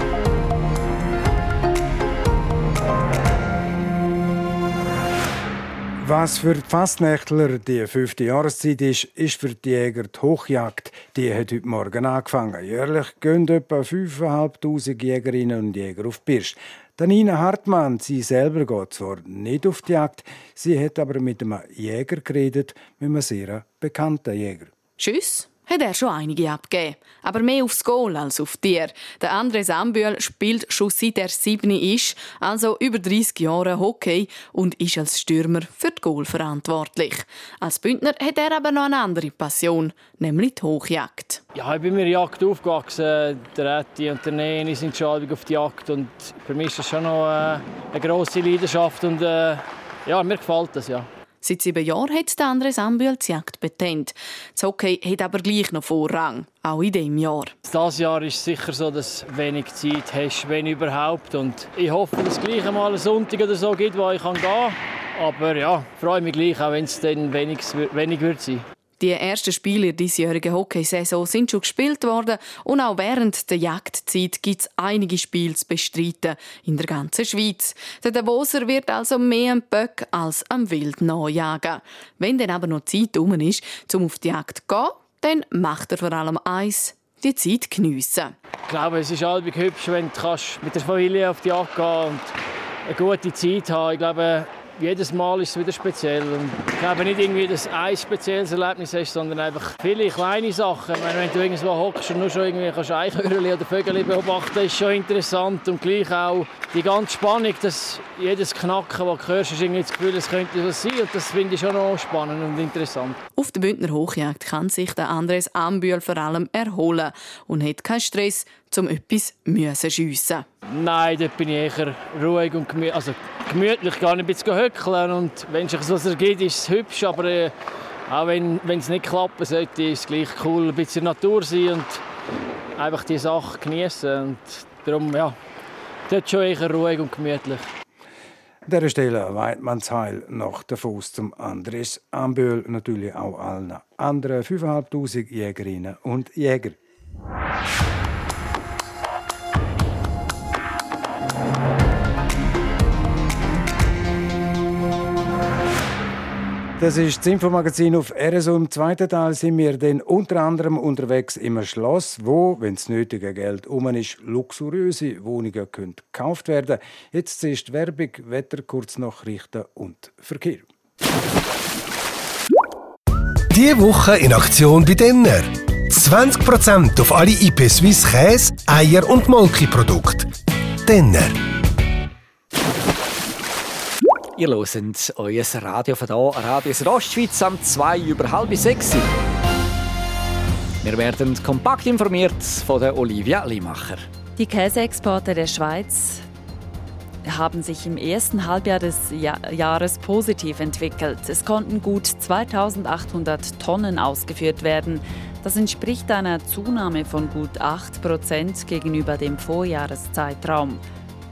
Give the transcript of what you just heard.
Was für die Fastnächtler die fünfte Jahreszeit ist, ist für die Jäger die Hochjagd. Die hat heute Morgen angefangen. Jährlich gehen etwa 5'500 Jägerinnen und Jäger auf die Pirsch. Danina Hartmann, sie selber geht zwar nicht auf die Jagd, sie hat aber mit einem Jäger geredet, mit einem sehr bekannten Jäger. Tschüss hat er schon einige abgegeben. Aber mehr aufs Goal als auf Tier. Der André Sambühl spielt schon seit er sieben ist, also über 30 Jahre Hockey und ist als Stürmer für die Goal verantwortlich. Als Bündner hat er aber noch eine andere Passion, nämlich die Hochjagd. Ja, ich bin mir Jagd aufgewachsen. Der Eti und der Neni sind schon auf die Jagd und für mich ist das schon noch äh, eine grosse Leidenschaft und äh, ja, mir gefällt das, ja. Seit sieben Jahren hat der André Sambühl die Jagd betent. Das Hockey hat aber gleich noch Vorrang, auch in diesem Jahr. Dieses Jahr ist sicher so, dass du wenig Zeit hast, wenn überhaupt. Und ich hoffe, dass es gleich einmal einen Sonntag oder so gibt, wo ich gehen kann. Aber ja, freue mich gleich, auch wenn es dann wenig, wenig wird sein. Die ersten Spiele der diesjährigen Hockeysaison sind schon gespielt worden und auch während der Jagdzeit gibt es einige Spiele zu bestreiten in der ganzen Schweiz. Der Davoser wird also mehr am Böck als am Wild nachjagen. Wenn dann aber noch Zeit um ist, um auf die Jagd zu gehen, dann macht er vor allem eins, die Zeit geniessen. Ich glaube, es ist allweg hübsch, wenn du mit der Familie auf die Jagd gehen und eine gute Zeit haben. Ich glaube, jedes Mal ist es wieder speziell. Und ich glaube nicht irgendwie, dass ein spezielles Erlebnis hast, sondern einfach viele kleine Sachen. Meine, wenn du irgendwo hockst und nur schon irgendwie kannst Eichhörnchen oder Vögel beobachten, ist schon interessant. Und gleich auch die ganze Spannung, dass jedes Knacken, das du hörst, ist irgendwie das Gefühl, es könnte so sein. Und das finde ich schon noch spannend und interessant. Auf der Bündner Hochjagd kann sich der Andres Ambühl vor allem erholen und hat keinen Stress, um etwas zu schiessen. Nein, dort bin ich eher ruhig und gemütlich. Also gemütlich gar nicht ein bisschen höckeln. Und wenn es sich was ergibt, ist es hübsch. Aber äh, auch wenn, es nicht klappen sollte, ist es gleich cool, ein bisschen Natur sein und einfach die Sache genießen. Und darum, ja, dort schon eher ruhig und gemütlich. An dieser Stelle weiht man Heil nach der Fuß zum Andres Amböhl, natürlich auch allen anderen 5'500 Jägerinnen und Jäger. Das ist das Infomagazin auf RSO. Im zweiten Teil sind wir dann unter anderem unterwegs im Schloss, wo, wenn das nötige Geld um ist, luxuriöse Wohnungen können gekauft werden Jetzt ist Werbung, Wetter, Kurznachrichten und Verkehr. Diese Woche in Aktion bei Denner. 20% auf alle IP Swiss Käse, Eier und Molkeprodukte. Denner. Ihr hört euer Radio von hier, Radio Ostschweiz am 2 über halb 6. Wir werden kompakt informiert von der Olivia Limacher. Die Käseexporte der Schweiz haben sich im ersten Halbjahr des Jahres positiv entwickelt. Es konnten gut 2800 Tonnen ausgeführt werden. Das entspricht einer Zunahme von gut 8 Prozent gegenüber dem Vorjahreszeitraum.